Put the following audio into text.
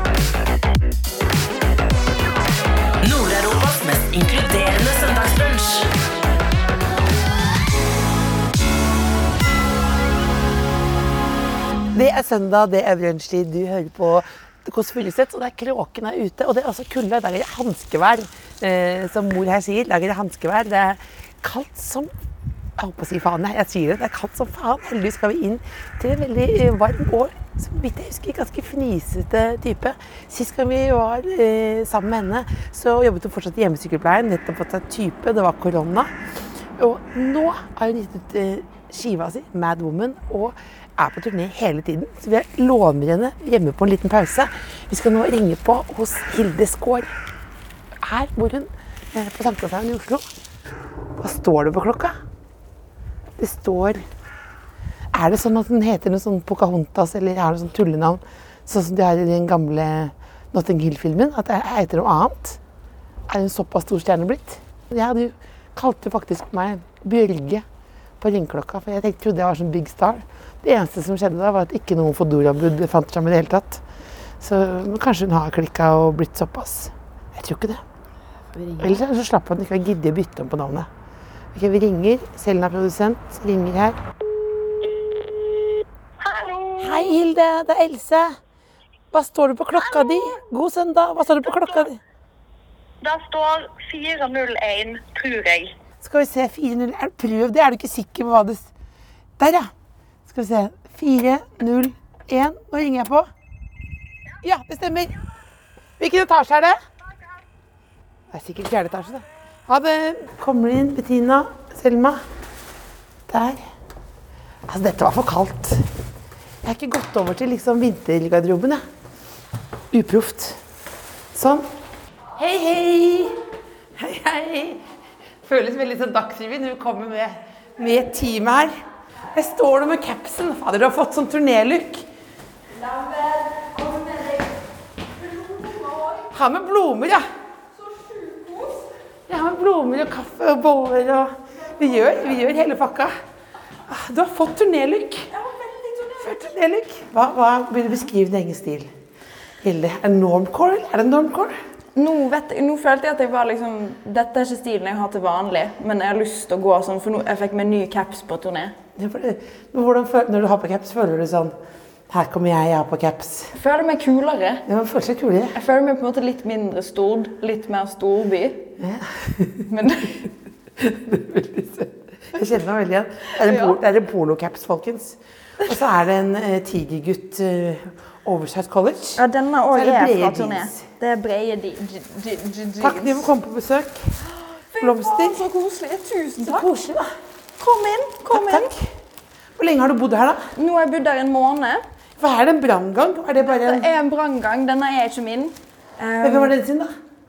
Nord-Europas mest inkluderende søndagsbrunsch. Det er søndag, det er brunsjtid. Du hører på Kåss Furuseth, og det er kråken er ute. Og det er også kulda. Der er det hanskevær. Eh, som mor her sier, der er det hanskevær. Det er kaldt som Jeg holdt på å si faen, jeg, jeg sier det. Det er kaldt som faen. Heldigvis skal vi inn til en veldig eh, varm år. Som vidt jeg husker, ganske fnisete type. Sist gang vi var eh, sammen med henne, så jobbet hun fortsatt i hjemmesykepleien. Nettopp fått seg type. Det var korona. Og nå har hun gitt ut eh, skiva si, Mad Woman, og er på turné hele tiden. Så vi låner henne hjemme på en liten pause. Vi skal nå ringe på hos Hilde Skår. Her bor hun, eh, på Sankthanshaugen i Oslo. Hva står det på klokka? Det står Er det sånn at den heter noe sånn Pocahontas, eller er det sånn tullenavn? Sånn som de har i den gamle Notting Hill-filmen? At det heter noe annet? Er hun såpass stor stjerne blitt? Jeg hadde jo kalte faktisk meg Bjørge på ringeklokka, for jeg tenkte, trodde jeg var sånn Big Star. Det eneste som skjedde da, var at ikke noen Fodora-brudd fant fram i det hele tatt. Så men kanskje hun har klikka og blitt såpass. Jeg tror ikke det. Eller så slapp han ikke å gidde å bytte om på navnet. Ok, Vi ringer. Selna produsent ringer her. Hei, Hilde. Det er Else. Hva står det på klokka di? God søndag. Hva står det på klokka di? Det står 401, tror jeg. Skal vi se 4-0 Er- Prøv det, er du ikke sikker på hva det s- Der, ja. Skal vi se 4-0-1. Nå ringer jeg på. Ja, det stemmer. Hvilken etasje er det? Det er sikkert fjerde etasje, det. Ha det. Kommer det inn Bettina, Selma. Der. Altså, dette var for kaldt. Jeg er ikke gått over til liksom vintergarderoben, jeg. Uproft. Sånn. Hei, hei. Hei, hei føles veldig sånn Dagsrevyen. Hun kommer med, med et team her. Her står du med capsen. Fader, du har fått sånn turnélook. Har med blomster, ja. Jeg har med blomster og kaffe og boller og Vi gjør, vi gjør hele pakka. Ah, Du har fått turnélook. Fått turnélook. Hva, hva vil du beskrive din egen stil? Hilde, er det normcore? eller Er det normcore? Nå, vet, jeg- nå følte jeg at jeg var liksom Dette er ikke stilen jeg har til vanlig, men jeg har lyst til å gå sånn, for nå jeg fikk meg ny caps på turné. Ja, for det- Men hvordan føler, når du har på caps, føler du sånn Her kommer jeg, jeg har på caps. Jeg føler meg kulere. Ja, man føler seg kulere. Jeg føler meg på en måte litt mindre Stord, litt mer storby. Men Jeg kjenner meg veldig igjen. Det er en, por det er en pornocaps, folkens. Og så er det en eh, tigergutt eh, Oversight College. ja, denne Så òg det er, fra brede turné. jeans. Det er brede de- je- je- je- jeans. Takk, du må komme på besøk. Blomster. Å, Så koselig. Tusen takk. Koselig, da. Kom inn. kom inn. Takk. Hvor lenge har du bodd her, da? Nå har jeg bodd her en måned. For her er det en branngang. Er det bare Det en er en branngang. Denne er ikke min. Men Hvem var den sin, da?